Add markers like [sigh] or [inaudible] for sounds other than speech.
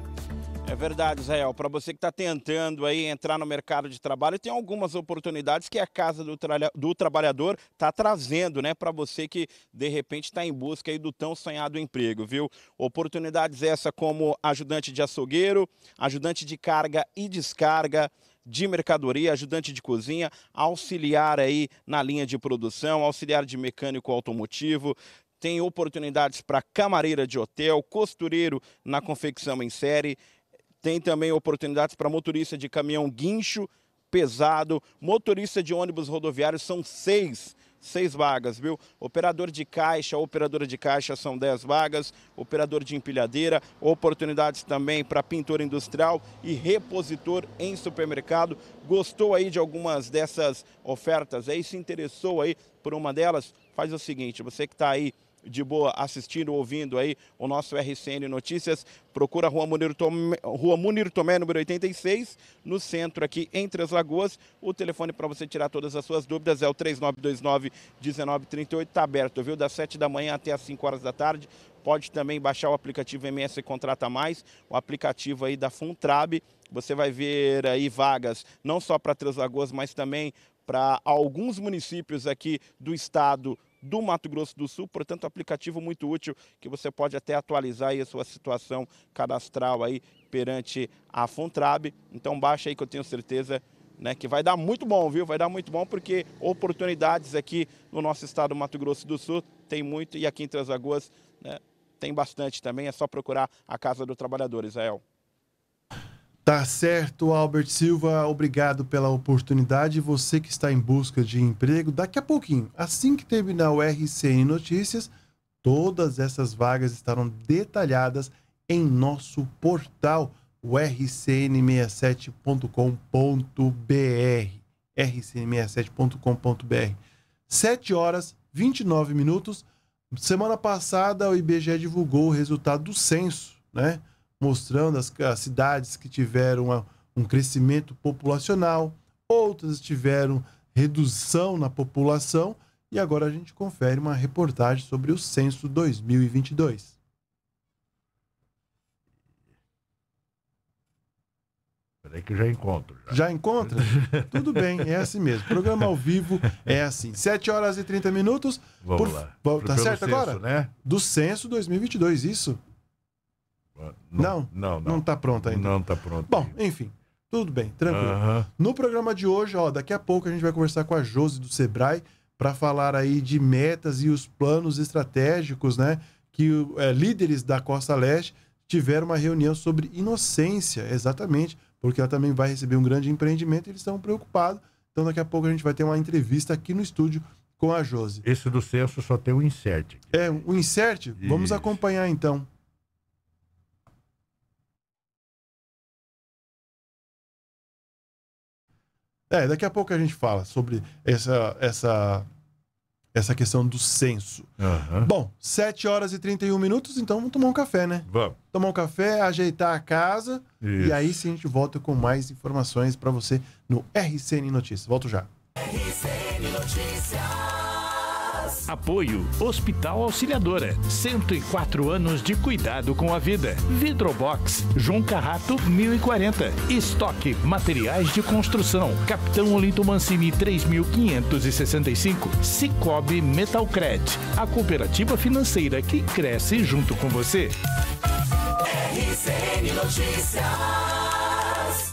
É verdade, Israel. Para você que está tentando aí entrar no mercado de trabalho, tem algumas oportunidades que a Casa do, Tra do Trabalhador está trazendo, né? Para você que de repente está em busca aí do tão sonhado emprego, viu? Oportunidades essa como ajudante de açougueiro, ajudante de carga e descarga, de mercadoria, ajudante de cozinha, auxiliar aí na linha de produção, auxiliar de mecânico automotivo, tem oportunidades para camareira de hotel, costureiro na confecção em série, tem também oportunidades para motorista de caminhão guincho pesado, motorista de ônibus rodoviário, são seis, seis vagas, viu? Operador de caixa, operadora de caixa são dez vagas, operador de empilhadeira, oportunidades também para pintor industrial e repositor em supermercado. Gostou aí de algumas dessas ofertas aí, se interessou aí por uma delas? Faz o seguinte, você que está aí de boa assistindo, ouvindo aí o nosso RCN Notícias, procura Rua Munir Tomé, Rua Munir Tomé, número 86, no centro aqui em Três Lagoas. O telefone para você tirar todas as suas dúvidas é o 3929-1938, está aberto, viu? Das 7 da manhã até as 5 horas da tarde. Pode também baixar o aplicativo MS Contrata Mais, o aplicativo aí da Funtrab. Você vai ver aí vagas não só para Três Lagoas, mas também para alguns municípios aqui do estado do Mato Grosso do Sul, portanto, aplicativo muito útil que você pode até atualizar aí a sua situação cadastral aí perante a Fontrab. Então baixa aí que eu tenho certeza né, que vai dar muito bom, viu? Vai dar muito bom porque oportunidades aqui no nosso estado do Mato Grosso do Sul tem muito e aqui em Três Lagoas né, tem bastante também. É só procurar a Casa do Trabalhador, Israel. Tá certo, Albert Silva, obrigado pela oportunidade. Você que está em busca de emprego, daqui a pouquinho, assim que terminar o RCN Notícias, todas essas vagas estarão detalhadas em nosso portal, o rcn67.com.br. rcn67.com.br. 7 horas 29 minutos. Semana passada o IBGE divulgou o resultado do censo, né? Mostrando as, as cidades que tiveram uma, um crescimento populacional, outras tiveram redução na população, e agora a gente confere uma reportagem sobre o censo 2022. Peraí que eu já encontro. Já, já encontra? [laughs] Tudo bem, é assim mesmo. Programa ao vivo é assim. 7 horas e 30 minutos. Vamos por... lá. Tá certo censo, agora? Né? Do censo 2022, isso? Não, não, não. está pronto ainda. Não está pronto. Bom, enfim, tudo bem, tranquilo. Uhum. No programa de hoje, ó, daqui a pouco a gente vai conversar com a Josi do Sebrae para falar aí de metas e os planos estratégicos, né? Que é, líderes da Costa Leste tiveram uma reunião sobre inocência, exatamente, porque ela também vai receber um grande empreendimento e eles estão preocupados. Então daqui a pouco a gente vai ter uma entrevista aqui no estúdio com a Josi. Esse do censo só tem o insert. Aqui. É, o insert? Isso. Vamos acompanhar então. É, daqui a pouco a gente fala sobre essa, essa, essa questão do censo. Bom, 7 horas e 31 minutos, então vamos tomar um café, né? Vamos. Tomar um café, ajeitar a casa Isso. e aí sim a gente volta com mais informações para você no RCN Notícias. Volto já. RCN Notícias. Apoio Hospital Auxiliadora. 104 anos de cuidado com a vida. Vidrobox, João Carrato, 1040. Estoque Materiais de Construção. Capitão Olinto Mancini, 3565. Cicobi Metalcred. A cooperativa financeira que cresce junto com você. RCN Notícias.